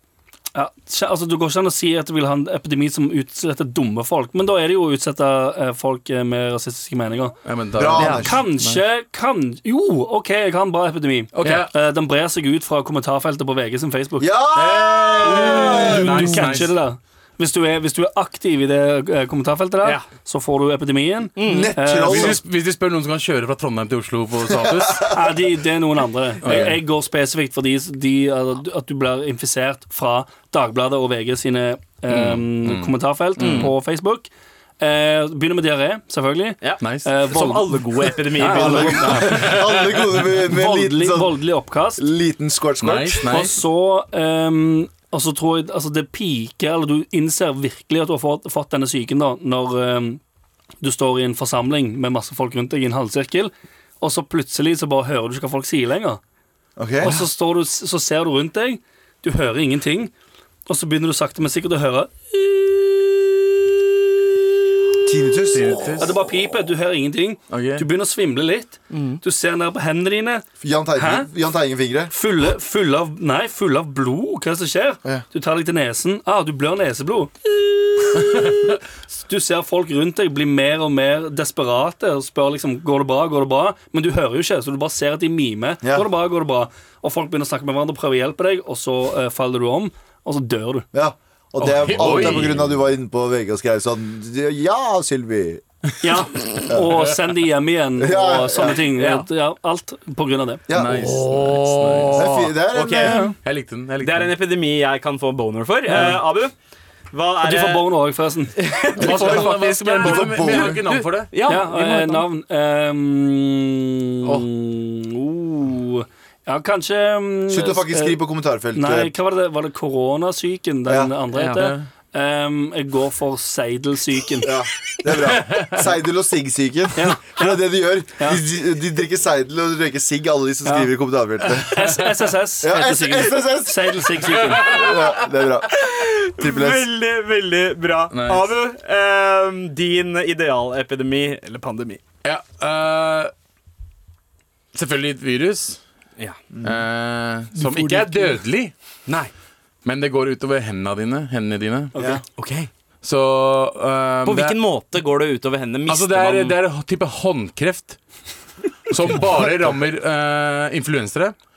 ja, kje- altså, Det går ikke an å si at du vil ha en epidemi som utsletter dumme folk, men da er det jo å utsette eh, folk eh, med rasistiske meninger. Ja, men da- Bra, Ja. Anders. Kanskje kan, Jo, OK, jeg har en bra epidemi. Ok. Eh, den brer seg ut fra kommentarfeltet på VG sin Facebook. Ja! Du, du Nice, catcher nice. det der. Hvis du, er, hvis du er aktiv i det eh, kommentarfeltet der, Ja. Mm. så får du epidemien. Eh, Nettroll. Hvis du, hvis du spør noen som kan kjøre fra Trondheim til Oslo på status Nei, de, det er noen andre. Jeg, jeg går spesifikt for de, de, eh, at du blir infisert fra Dagbladet og VG sine eh, Mm. kommentarfelt på Facebook. Eh, begynner med diaré, selvfølgelig. Ja. Nice. Eh, vold- Som alle gode epidemier Ja, begynner alle- med. Alle gode med, med en liten voldelig, sånn voldelig oppkast. Liten squirt squirt. Nice, nice. Og så ehm, Og så tror jeg altså det piker Eller du innser virkelig at du har fått, fått denne syken da Når ehm, du står i en forsamling Med masse folk rundt deg i en halvsirkel Og så plutselig så bare hører du ikke hva folk sier lenger Ok. Og så, står du, så ser du rundt deg Du hører ingenting Og så begynner du sakte men sikkert å høre Tinnitus. Ja, det bare piper, du hører ingenting Ok. Du begynner å svimle litt Mm. Du ser ned på hendene dine Jahn Teigen- Hæ? Jahn Teigen-fingre. Fulle, fulle av Nei, fulle av blod. Hva er det som skjer? Ja. Du tar deg til nesen. Ah, du blør neseblod. Du ser folk rundt deg bli mer og mer desperate og spør liksom Går det bra, går det bra? Men du hører jo ikke, så du bare ser at de mimer. Ja. Går det bra, går det bra? Og folk begynner å snakke med hverandre og prøver å hjelpe deg, og så eh, faller du om, og så dør du. Ja. Og det er Oi, alt er oi. på grunn av at du var inne på VG og skrev sånn Ja, Sylvi. Ja, Og send de hjem igjen Ja, og sånne ting. ja. Ja, alt på grunn av det. Ja. Nice, nice, Det nice. er, fi- det er en, Ok. eh, Jeg likte den. Jeg Det likte er en den. epidemi jeg kan få boner for. Eh, Abu, hva er Du får boner òg, forresten. får Hva skal- hva- hva skal faktisk- jeg- Du får men- men jeg har boner. ikke navn for det. Ja, Ja, vi må eh, ha et navn. navn Ehm, oh. Ja, kanskje mm, Slutt å fucking eh, skrive på kommentarfeltet. Nei, hva var det? Var det koronasyken den Ja. andre Ja. heter? Ehm, jeg går for seidelsyken. Ja, det er bra. Seidel og sigg-syken. For det er det de gjør. De, de drikker seidel og røyker sigg, alle de som skriver i kommentarfeltet. S- SSS Ja, heter S- syken. SSS! Seidelsyken. Ja, det er bra. Trippel S. Veldig, veldig bra. Nice. Abu, eh, din idealepidemi eller pandemi. Ja, øh, selvfølgelig et virus. Ja. Mm. øh, som ikke er dødelig, Nei. men det går utover hendene dine. Hendene dine. Ja. Ok. Så eh, På det er- hvilken måte går det utover henne? Mister Altså, det er, man det er en type håndkreft som bare rammer eh, influensere.